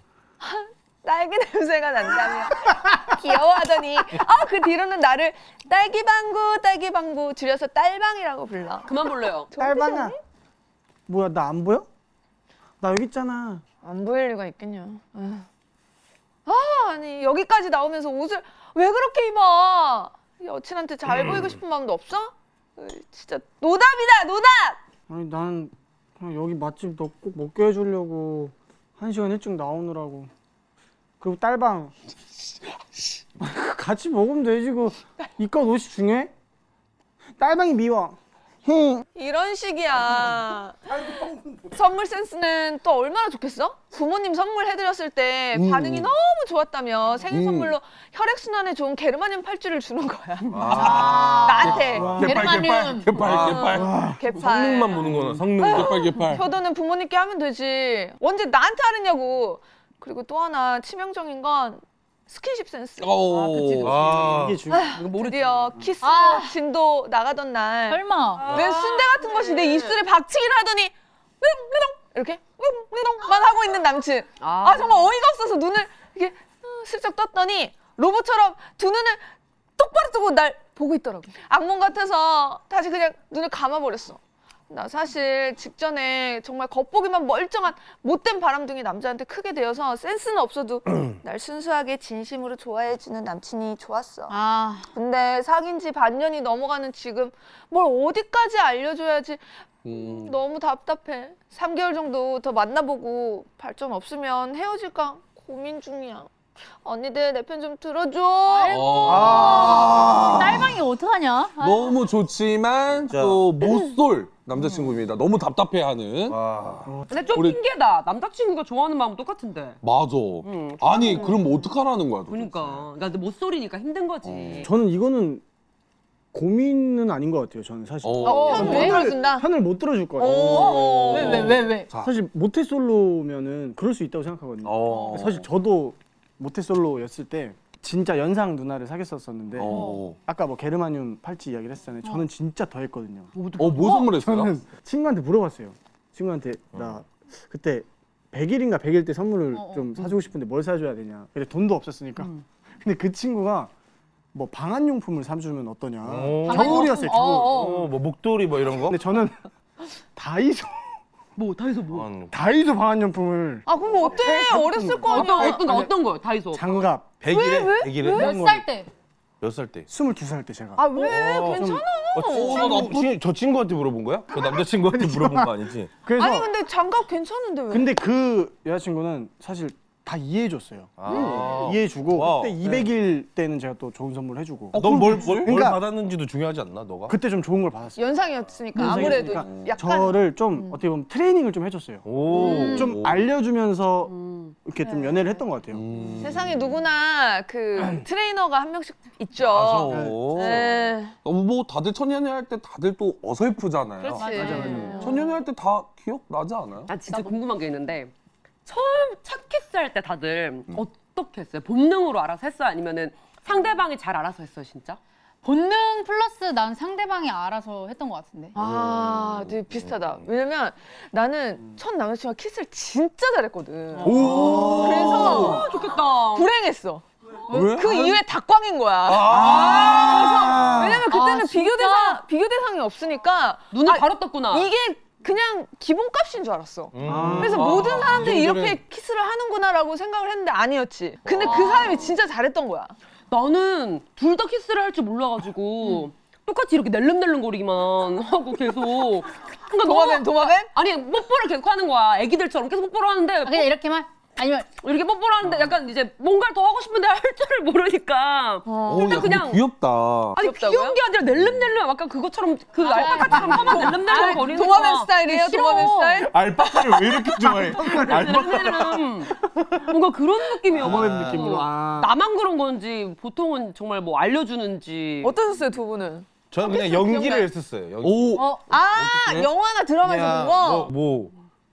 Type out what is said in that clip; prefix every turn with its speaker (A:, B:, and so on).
A: 딸기 냄새가 난다며 귀여워하더니 어, 그 뒤로는 나를 딸기방구 딸기방구 줄여서 딸방이라고 불러
B: 그만 불러요
C: 딸방아 뭐야 나 안 보여? 나 여기 있잖아
A: 안 보일 리가 있겠냐 아휴. 아 아니 여기까지 나오면서 옷을 왜 그렇게 입어 여친한테 잘 보이고 싶은 마음도 없어? 진짜 노답이다 노답!
C: 아니 난 그냥 여기 맛집 너 꼭 먹게 해주려고 한 시간 일찍 나오느라고 그리고 딸방 같이 먹으면 되지 그 이깟 옷이 중요해? 딸방이 미워 흥
A: 이런 식이야. 선물 센스는 또 얼마나 좋겠어? 부모님 선물해드렸을 때
C: 음.
A: 반응이 너무 좋았다며 생일
C: 음.
A: 선물로 혈액순환에 좋은 게르마늄 팔찌를 주는 거야.
D: 아.
A: 나한테.
D: 개빨 개빨 개빨 개빨.
A: 개빨.
D: 성능만 보는
E: 아.
D: 거나 성능 개빨 개빨.
A: 효도는 부모님께 하면 되지. 언제 나한테 하느냐고. 그리고 또 하나 치명적인 건 스킨십 센스.
E: 어,
D: 오. 아, 그치, 그치. 아. 이게 중요-
A: 아, 드디어 키스 진도 나가던 날.
F: 설마.
A: 내 순대 같은 것이 내 입술에 박치기를 하더니 르렁 르렁 이렇게 르렁 르렁만 하고 있는 남친. 아, 정말 어이가 없어서 눈을 이렇게 어, 슬쩍 떴더니 로봇처럼 두 눈을 똑바로 뜨고 날 보고 있더라고. 악몽 같아서 다시 그냥 눈을 감아버렸어. 나 사실 직전에 정말 겉보기만 멀쩡한 못된 바람둥이 남자한테 크게 되어서 센스는 없어도 날 순수하게 진심으로 좋아해주는 남친이 좋았어.
F: 아,
A: 근데 사귄 지 반년이 넘어가는 지금 뭘 어디까지 알려줘야지 너무 답답해. 3개월 정도 더 만나보고 발전 없으면 헤어질까 고민 중이야. 언니들 내 편 좀 들어줘.
E: 아.
F: 딸방이 어떡하냐? 아.
E: 너무 좋지만 또 못 쏠 남자친구입니다. 너무
D: 아.
E: 답답해하는.
B: 근데 좀
E: 우리-
B: 핑계다. 남자친구가 좋아하는 마음 똑같은데.
E: 맞아.
B: 음.
E: 아니 그럼 어떡하라는 거야? 도대체?
B: 그러니까. 그러니까 못 소리니까 힘든 거지.
C: 어. 저는 이거는 고민은 아닌 것 같아요 저는 사실
B: 어.
C: 저는
B: 어, 왜?
C: 편을, 편을 못 들어줄 것
B: 어.
C: 같아요
B: 왜, 왜, 왜, 왜?
C: 사실 모태솔로면은 그럴 수 있다고 생각하거든요
B: 어.
E: 어.
C: 어, 사실 저도 모태솔로였을 때 진짜 연상 누나를 사귀었었는데
E: 어.
C: 아까 뭐 게르마늄 팔찌 이야기를 했잖아요 저는 진짜 더했거든요
E: 어, 뭐 선물했어요?
C: 저는 친구한테 물어봤어요 친구한테
E: 어.
C: 나 그때 100일인가 100일 때
A: 어,
C: 선물을 좀 사주고 싶은데 뭘 사줘야 되냐 근데 돈도 없었으니까
A: 음.
C: 근데 그 친구가 뭐 방한용품을 사주면 어떠냐 겨울이었어요 겨울
D: 어, 뭐 목도리 뭐 이런 거?
C: 근데 저는 다이소
B: 뭐 다이소 뭐?
C: 다이소 방한용품을
A: 아 그럼 어때? 어렸을 거 아니야.
B: 어떤 어떤 거 어떤 거요? 다이소.
C: 장갑
D: 백일에
B: 왜?
D: 백일에
F: 몇살 때?
D: 몇 살 때?
C: 22살 때 제가
A: 아 왜? 괜찮아.
D: 어, 저 친구한테 물어본 거야? 그 남자친구한테 물어본 거 아니지?
C: 그래서
A: 아니 근데 장갑 괜찮은데 왜?
C: 근데 그 여자친구는 사실 다 이해해줬어요. 음.
D: 아.
C: 이해해주고
D: 와우. 어,
C: 그때 200일 때는 제가 또 좋은 선물을 해주고.
D: 넌 뭘 뭘
C: 그러니까
D: 받았는지도 중요하지 않나 너가?
C: 그때 좀 좋은 걸 받았어요.
A: 연상이었으니까 아무래도
C: 그러니까
A: 약간
C: 저를 좀 어떻게 보면 트레이닝을 좀 해줬어요.
D: 음.
C: 좀 알려주면서 이렇게 좀 연애를 했던 것 같아요.
D: 음.
A: 세상에 누구나 그 트레이너가 한 명씩 있죠.
E: 맞아.
A: 네.
E: 너무 뭐 다들 천연애 할 때 다들 또 어설프잖아요.
B: 그렇지. 맞아요.
E: 천연애 할 때 다 기억 나지 않아요?
B: 난 진짜 궁금한 게 있는데 처음 첫 키스할 때 다들 어떻게 했어요? 본능으로 알아서 했어요? 아니면은 상대방이 잘 알아서 했어요, 진짜?
F: 본능 플러스 난 상대방이 알아서 했던 것 같은데.
A: 아, 되게 비슷하다. 왜냐면 나는 첫 남자친구가 키스를 진짜 잘했거든.
B: 음. 오.
A: 그래서
B: 아, 좋겠다.
A: 불행했어.
B: 왜?
A: 그 이후에 다 꽝인 거야. 아,
B: 아.
A: 그래서 왜냐면 그때는
B: 아, 진짜?
A: 비교 대상 비교 대상이 없으니까
B: 눈을 바로 떴구나.
A: 이게 그냥 기본값인 줄 알았어.
B: 음.
A: 그래서
B: 아,
A: 모든
B: 이
A: 사람들이
B: 정도는-
A: 이렇게 키스를 하는구나라고 생각을 했는데 아니었지. 근데
B: 와.
A: 그 사람이 진짜 잘했던 거야.
B: 어? 나는 둘 다 키스를 할 줄 몰라가지고 똑같이 이렇게 낼름낼름거리기만 하고 계속 그러니까
A: 도마뱀, 도마뱀?
B: 아니 뽀뽀를 계속 하는 거야 애기들처럼 계속 뽀뽀를 하는데
F: 아, 그냥 이렇게만? 아니면
B: 이렇게 뽀뽀를 하는데 약간 이제 뭔가를 더 하고 싶은데 할 줄을 모르니까
E: 어, 야,
B: 일단
E: 근데
B: 그냥
E: 귀엽다.
B: 아니 귀여운 게 아니라 낼름낼름 약간 그것처럼 그 알파카처럼 까만 낼름낼름
A: 아,
B: 거리는
A: 도마뱀
B: 거야.
A: 스타일이에요,
B: 싫어.
A: 도마뱀 스타일?
D: 알파카를 왜 이렇게 좋아해?
B: 낼름낼름 뭔가 그런 느낌이었고
D: 도마뱀 느낌으로, 아.
B: 어. 나만 그런 건지 보통은 정말 뭐 알려주는지
A: 어떠셨어요 두 분은?
D: 저는 그냥 연기를 했었어요. 연기.
E: 오.
A: 어, 아
D: 어떡해?
A: 영화나 드라마에서 본 거.
D: 뭐,